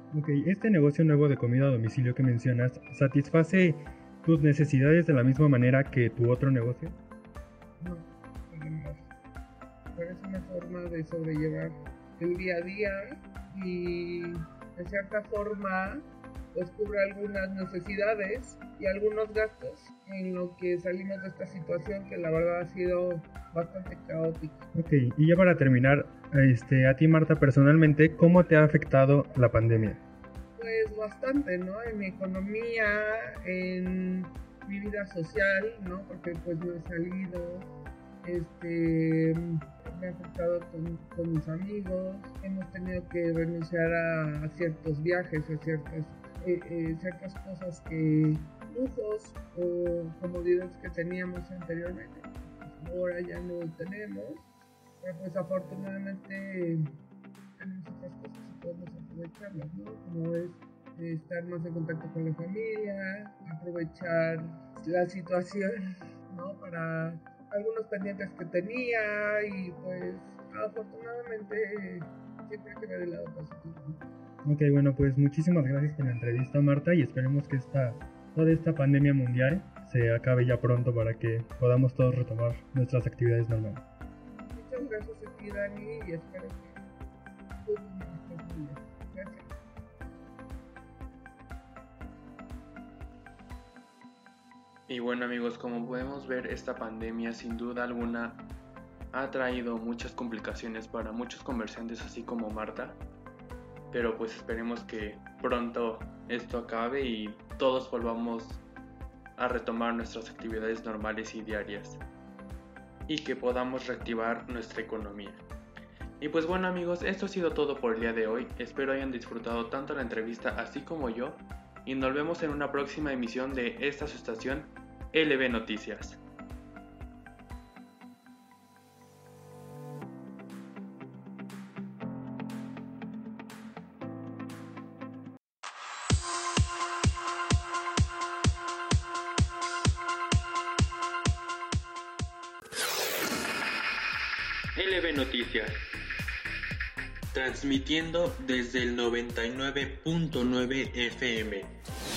Ok, este negocio nuevo de comida a domicilio que mencionas, ¿satisface tus necesidades de la misma manera que tu otro negocio? No, pero es una forma de sobrellevar el día a día y de cierta forma pues cubre algunas necesidades y algunos gastos en lo que salimos de esta situación que la verdad ha sido bastante caótica. Ok, y ya para terminar, este, a ti Marta personalmente, ¿cómo te ha afectado la pandemia? Pues bastante, ¿no? En mi economía, en mi vida social, ¿no? Porque pues no he salido, este, me ha afectado con, mis amigos, hemos tenido que renunciar a, ciertos viajes, a ciertas, eh, eh, ciertas cosas que, lujos o comodidades que teníamos anteriormente, ahora ya no tenemos, pero pues afortunadamente aprovecharlas, ¿no? Como es estar más en contacto con la familia, aprovechar la situación, ¿no? Para algunos pendientes que tenía y pues afortunadamente siempre quedé del lado positivo. Ok, bueno, pues muchísimas gracias por la entrevista Marta y esperemos que esta, toda esta pandemia mundial se acabe ya pronto para que podamos todos retomar nuestras actividades normales. Muchas gracias a ti Dani y espero que Y bueno amigos, como podemos ver, esta pandemia sin duda alguna ha traído muchas complicaciones para muchos comerciantes así como Marta. Pero pues esperemos que pronto esto acabe y todos volvamos a retomar nuestras actividades normales y diarias. Y que podamos reactivar nuestra economía. Y pues bueno amigos, esto ha sido todo por el día de hoy. Espero hayan disfrutado tanto la entrevista así como yo. Y nos vemos en una próxima emisión de esta su estación LB Noticias. LB Noticias. Transmitiendo desde el 99.9 FM,